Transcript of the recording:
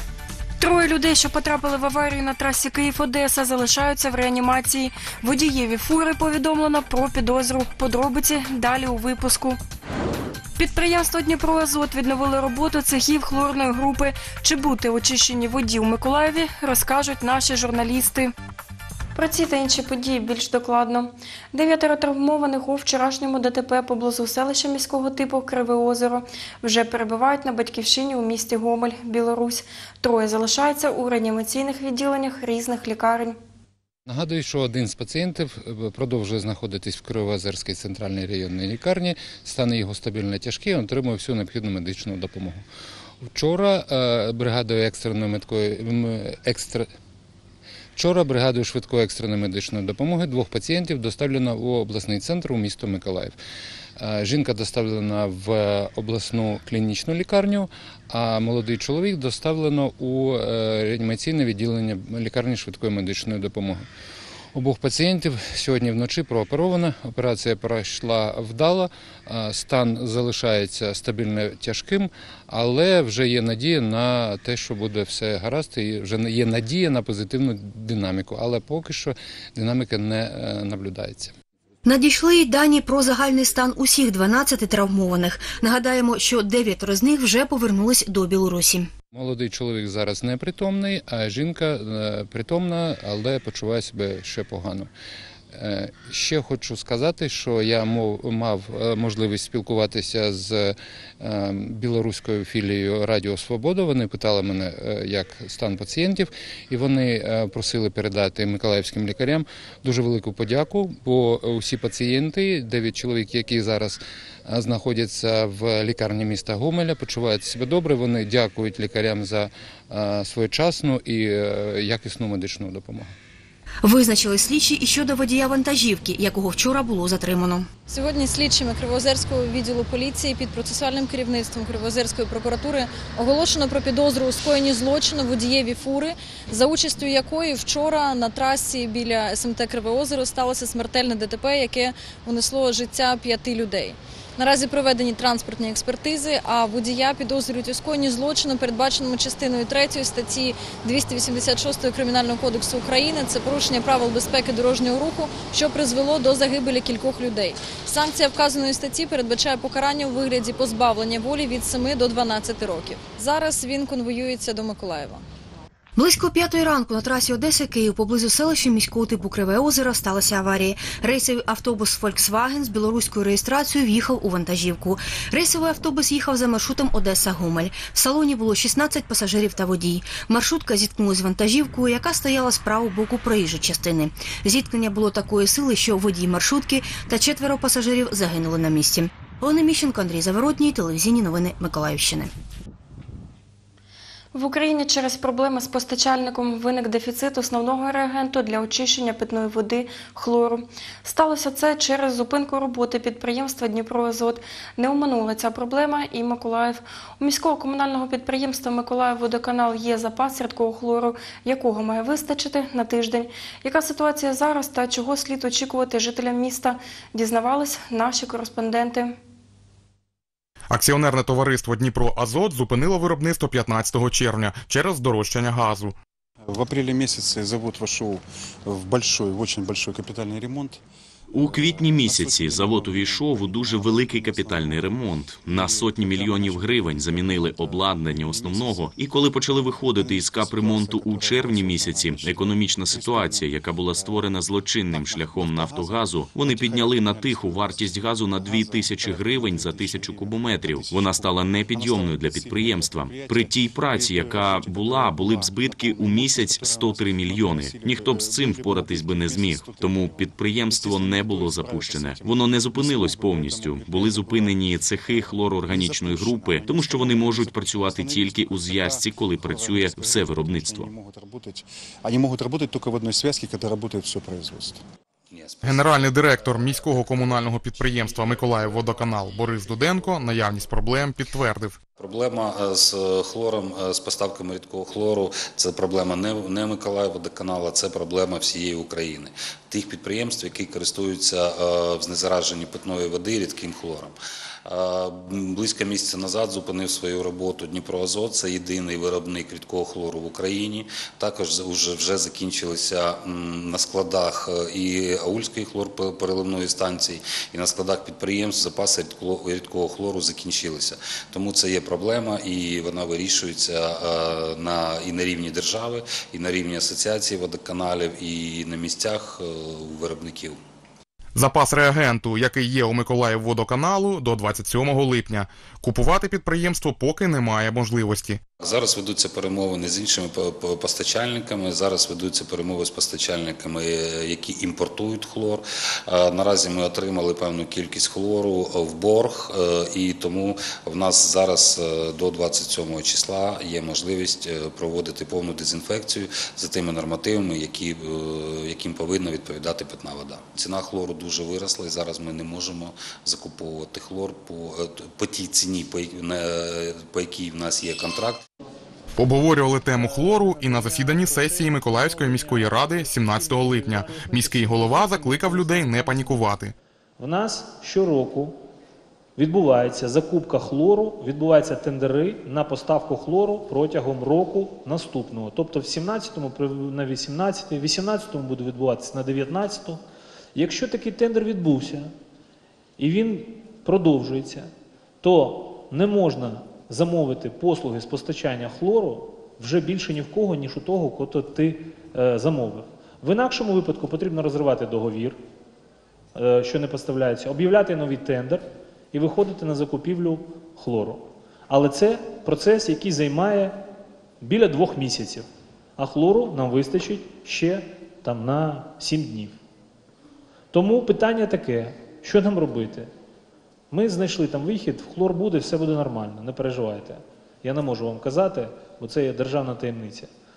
Троє людей, що потрапили в аварію на трасі Київ-Одеса, залишаються в реанімації. Водієві фури повідомлено про підозру. Подробиці далі у випуску. Підприємство Дніпроазот відновили роботу цехів хлорної групи. Чи бути очищені воді у Миколаєві, розкажуть наші журналісти. Про ці та інші події більш докладно. Дев'ятеро травмованих у вчорашньому ДТП поблизу селища міського типу Криве озеро вже перебувають на батьківщині у місті Гомель, Білорусь. Троє залишаються у реанімаційних відділеннях різних лікарень. Нагадую, що один з пацієнтів е, продовжує знаходитись в Кривоозерській центральній районній лікарні. Стан його стабільно тяжкий, отримує всю необхідну медичну допомогу. Вчора е, бригадою екстреної медкої м, екстра. Вчора бригадою швидкої екстреної медичної допомоги двох пацієнтів доставлено у обласний центр у місто Миколаїв. Е, Жінка доставлена в обласну клінічну лікарню, а молодий чоловік доставлено у е, реанімаційне відділення лікарні швидкої медичної допомоги. Обох пацієнтів сьогодні вночі прооперовано. Операція пройшла вдало, е, стан залишається стабільно тяжким, але вже є надія на те, що буде все гаразд, і вже є надія на позитивну динаміку. Але поки що динаміка не е, наблюдається. Надійшли й дані про загальний стан усіх 12 травмованих. Нагадаємо, що дев'ятеро з них вже повернулись до Білорусі. Молодий чоловік зараз непритомний, а жінка е, притомна, але почуває себе ще погано. Е, Ще хочу сказати, що я мав е, можливість спілкуватися з е, білоруською філією Радіо Свобода. Вони питали мене, як стан пацієнтів, і вони просили передати миколаївським лікарям дуже велику подяку, бо усі пацієнти, 9 чоловік, які зараз знаходяться в лікарні міста Гомеля, почувають себе добре. Вони дякують лікарям за своєчасну і якісну медичну допомогу. Визначили слідчі і щодо водія вантажівки, якого вчора було затримано. Сьогодні слідчими Кривоозерського відділу поліції під процесуальним керівництвом Кривоозерської прокуратури оголошено про підозру у скоєнні злочину водієві фури, за участю якої вчора на трасі біля СМТ Криве Озеро сталося смертельне ДТП, яке унесло життя п'яти людей. Наразі проведені транспортні експертизи, а водія підозрюють у скоєнні злочину, передбаченому частиною 3 статті 286 Кримінального кодексу України. Це порушення правил безпеки дорожнього руху, що призвело до загибелі кількох людей. Санкція вказаної статті передбачає покарання у вигляді позбавлення волі від 7 до 12 років. Зараз він конвоюється до Миколаєва. Близько п'ятої ранку на трасі Одеса Київ поблизу селища міського типу Криве озеро сталася аварія. Рейсовий автобус Volkswagen з білоруською реєстрацією в'їхав у вантажівку. Рейсовий автобус їхав за маршрутом Одеса Гомель. В салоні було 16 пасажирів та водій. Маршрутка зіткнулася з вантажівкою, яка стояла з правого боку проїжджої частини. Зіткнення було такої сили, що водій маршрутки та четверо пасажирів загинули на місці. Олена Міщенко, Андрій Заворотній, телевізійні новини Миколаївщини. В Україні через проблеми з постачальником виник дефіцит основного реагенту для очищення питної води хлору. Сталося це через зупинку роботи підприємства Дніпроазот. Не оминула ця проблема і Миколаїв. У міського комунального підприємства Миколаївводоканал є запас рідкого хлору, якого має вистачити на тиждень. Яка ситуація зараз та чого слід очікувати жителям міста? Дізнавались наші кореспонденти. Акціонерне товариство Дніпро Азот зупинило виробництво 15 червня через здорожчання газу. В апреле месяце завод вошел в большой, в очень большой капитальный ремонт. У квітні місяці завод увійшов у дуже великий капітальний ремонт. На сотні мільйонів гривень замінили обладнання основного. І коли почали виходити із капремонту у червні місяці, економічна ситуація, яка була створена злочинним шляхом Нафтогазу, вони підняли на тиху вартість газу на 2 тисячі гривень за тисячу кубометрів. Вона стала непідйомною для підприємства. При тій праці, яка була, були б збитки у місяць 103 мільйони. Ніхто б з цим впоратись би не зміг. Тому підприємство не було запущене. Воно не зупинилось повністю. Були зупинені цехи хлороорганічної групи, тому що вони можуть працювати тільки у зв'язці, коли працює все виробництво. Они могут работать, они могут работать только в одной связке, когда работает все производство. Генеральний директор міського комунального підприємства Миколаїв Водоканал Борис Дуденко наявність проблем підтвердив. Проблема е, з хлором, е, з поставками рідкого хлору це проблема не, не Миколаєводоканала, це проблема всієї України. Тих підприємств, які користуються е, в знезараженні питної води рідким хлором. Близько місяця назад зупинив свою роботу Дніпроазот. Це єдиний виробник рідкого хлору в Україні. Також вже, закінчилися на складах і Аульської хлорпереливної станції, і на складах підприємств запаси рідкого хлору закінчилися. Тому це є проблема, і вона вирішується е, на і на рівні держави, і на рівні асоціації водоканалів, і на місцях е, у виробників. Запас реагенту, який є у Миколаївводоканалу, до 27 липня. Купувати підприємство поки немає можливості. Зараз ведуться перемовини з іншими по- по- постачальниками. Зараз ведуться перемови з постачальниками, е, які імпортують хлор. Е, Наразі ми отримали певну кількість хлору е, в борг, і тому в нас зараз до 27 числа є можливість проводити повну дезінфекцію за тими нормативами, які, яким повинна відповідати питна вода. Ціна хлору дуже виросла, і зараз ми не можемо закуповувати хлор по, по тій ціні, по якій в нас є контракт. Обговорювали тему хлору і на засіданні сесії Миколаївської міської ради 17 липня. Міський голова закликав людей не панікувати. В нас щороку відбувається закупка хлору, відбуваються тендери на поставку хлору протягом року наступного. Тобто в 17-му на 18-й, 18-му буде відбуватися на 19-му. Якщо такий тендер відбувся і він продовжується, то не можна замовити послуги з постачання хлору вже більше ні в кого, ніж у того, кого ти е, замовив. В інакшому випадку потрібно розривати договір, е, що не поставляється, об'являти новий тендер і виходити на закупівлю хлору. Але це процес, який займає біля двох місяців, а хлору нам вистачить ще там, на 7 днів. Тому питання таке: що нам робити? Ми знайшли там вихід, хлор буде, все буде нормально, не переживайте. Я не можу вам казати, бо це є державна таємниця.